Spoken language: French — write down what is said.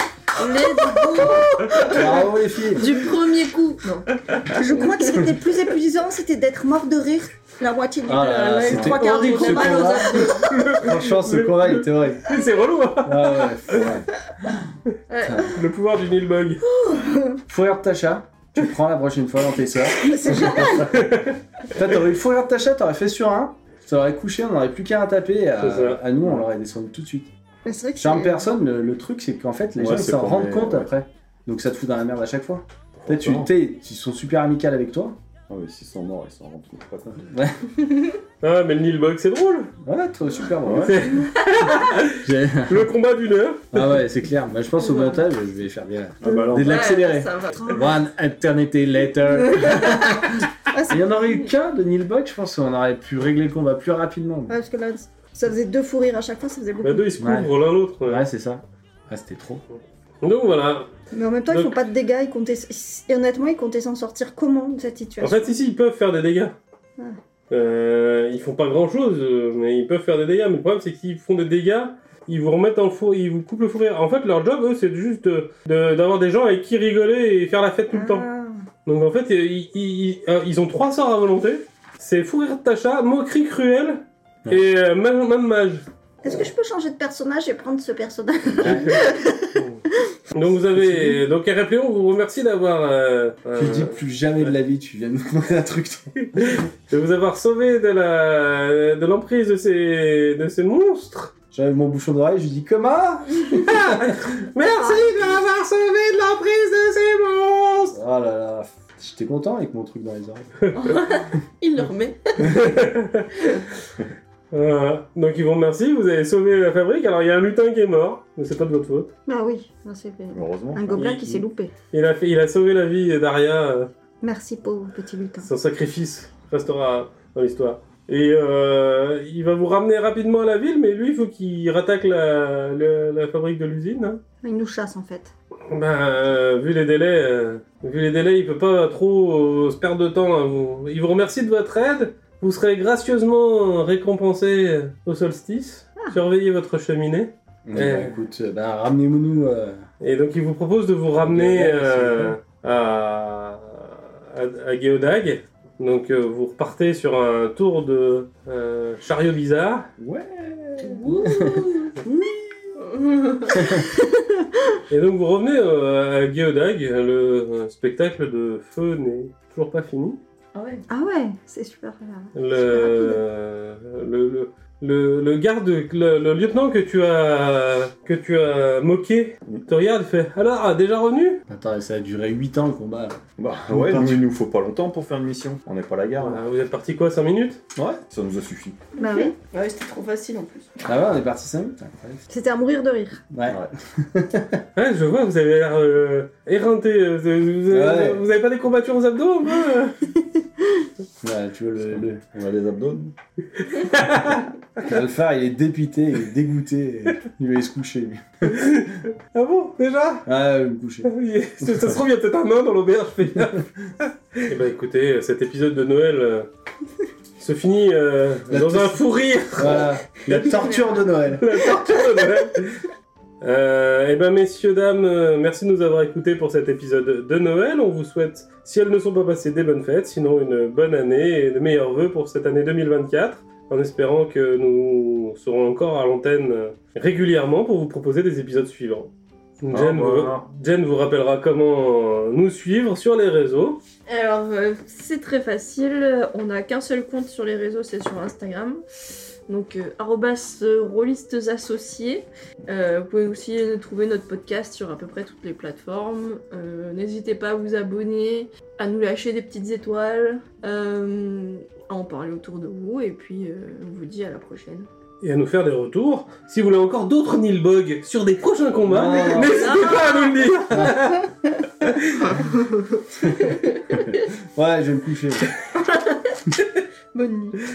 Bravo Ah, les filles Du premier coup. Non. Ah, Je crois que ce qui était plus épuisant, c'était d'être mort de rire la moitié du... Ah là là, euh, les c'était trois quarts du horrible, ce combat. combat. Franchement, ce combat, il était horrible. C'est relou, hein Ah ouais, faut rire. Le pouvoir du Nilbug. Fourrure de Tacha, tu le prends la prochaine fois dans tes sœurs. C'est génial. Toi, t'aurais eu fourrure de Tacha, t'aurais fait sur un, t'aurais couché, on n'aurait plus qu'à un taper, et C'est ça. à, à nous, on l'aurait descendu tout de suite. Mais c'est vrai que Charme c'est- personne, le, le truc, c'est qu'en fait, les Ouais, gens, ils c'est s'en pour rendent les- compte ouais. après. Donc ça te fout dans la merde à chaque fois. Peut-être tu Non. t'es- ils sont super amicaux avec toi. Non, Ah, mais s'ils sont morts, ils s'en rendent pas compte. Ouais, Ah, mais le Nilbug, c'est drôle. ouais toi, super bon. ouais. C'est J'ai- le combat d'une heure. Ah ouais, c'est clair. Bah, je pense au montage, je vais faire bien. Ah bah là, Dès de l'accéléré. Ouais, ça va. One eternity later. Ah, c'est- Il y en aurait eu qu'un de Neil Buck, je pense qu'on aurait pu régler le combat plus rapidement. Ouais, parce que là, ça faisait deux fous rires à chaque fois, ça faisait beaucoup. Les Bah, deux, ils se couvrent l'un l'autre. Ouais, c'est ça. Ah, c'était trop. Donc voilà. Mais en même temps, ils Donc- font pas de dégâts, ils comptaient... Et honnêtement, ils comptaient s'en sortir comment de cette En situation fait, ici, ils peuvent faire des dégâts. Ah. Euh, ils font pas grand chose, mais ils peuvent faire des dégâts. Mais le problème, c'est qu'ils font des dégâts, ils vous remettent dans le four, ils vous coupent le four. En fait, leur job, eux, c'est juste de- de- d'avoir des gens avec qui rigoler et faire la fête tout Ah. le temps. Donc en fait, ils, ils- ils- euh, ils ont trois sorts à volonté. C'est fou rire de Tacha, moquerie cruelle et euh, main, main de mage. Ah. Est-ce que je peux changer de personnage et prendre ce personnage donc vous avez... Donc Héracléon, on vous remercie d'avoir... euh, euh, Tu dis plus jamais de la vie, tu viens de me demander un truc. de vous avoir sauvé de la de l'emprise de ces de ces monstres. J'avais mon bouchon d'oreille, je lui dis comment Merci de m'avoir sauvé de l'emprise de ces monstres. Oh là là. J'étais content avec mon truc dans les oreilles. Il le remet. Euh, donc ils vous remercient, vous avez sauvé la fabrique. Alors il y a un lutin qui est mort, mais c'est pas de votre faute. Ah oui, non, c'est Heureusement. un gobelin il- qui s'est loupé. Il a, fait, il a sauvé la vie d'Aria, euh, Merci pauvre petit lutin. son sacrifice restera dans l'histoire. Et euh, il va vous ramener rapidement à la ville, mais lui il faut qu'il rattaque la, la- la fabrique de l'usine. hein. Il nous chasse en fait. Ben, euh, vu les délais, euh, vu les délais, il peut pas trop euh, se perdre de temps. hein. Vous- il vous remercie de votre aide. Vous serez gracieusement récompensé euh, au solstice. Surveillez votre cheminée. Bah, écoute, euh, bah, ramenez-nous euh, Et donc il vous propose de vous ramener Guéodag, euh, à, à, à Guéodag. Donc euh, vous repartez sur un tour de euh, chariot bizarre. Ouh. Et donc vous revenez euh, à Guéodag. Le euh, spectacle de feu n'est toujours pas fini. Ah ouais. Ah ouais, c'est super. euh, super rapide. le, le, le, le- le garde, le, le lieutenant que tu as, que tu as moqué, te regarde et fait Alors, ah, déjà revenu Attends, ça a duré 8 ans le combat. là. Bah ouais, nous, il nous faut pas longtemps pour faire une mission. On n'est pas à la gare. Voilà, Ah, Vous êtes parti quoi, 5 minutes Ouais, ça nous a suffi. Bah oui, Ouais, c'était trop facile en plus. Ah ouais, on est parti 5 minutes. incroyable. c'était à mourir de rire. Ouais. Ouais, Hein, je vois, vous avez l'air euh, éreinté. euh, Vous, vous- Ouais. vous avez pas des combattures aux abdos un peu, euh Ouais, tu vois, le, le, On a des abdos. Alpha, il est dépité, il est dégoûté. et il va aller se coucher, lui. Ah bon, déjà Ah, il va me coucher. Ça ça se trouve, il y a peut-être un nain dans l'auberge, fais gaffe. Eh ben écoutez, cet épisode de Noël euh, se finit euh, La dans un tos- fou rire. Voilà. La torture de Noël. La torture de Noël. Euh, eh ben messieurs, dames, euh, merci de nous avoir écoutés pour cet épisode de Noël. On vous souhaite, si elles ne sont pas passées, des bonnes fêtes, sinon une bonne année et de meilleurs vœux pour cette année 2024, en espérant que nous serons encore à l'antenne euh, régulièrement pour vous proposer des épisodes suivants. Jen, vous, revoir. Jen vous rappellera comment euh, nous suivre sur les réseaux. Alors, euh, c'est très facile. On n'a qu'un seul compte sur les réseaux, c'est sur Instagram. Donc, euh, arrobas euh, rôlistes associés. Euh, vous pouvez aussi trouver notre podcast sur à peu près toutes les plateformes. Euh, N'hésitez pas à vous abonner, à nous lâcher des petites étoiles, euh, à en parler autour de vous. Et puis, euh, on vous dit à la prochaine. Et à nous faire des retours. Si vous voulez encore d'autres Nilbog sur des prochains combats, Non. n'hésitez pas à nous le dire. Ouais, je vais me coucher. Bonne nuit.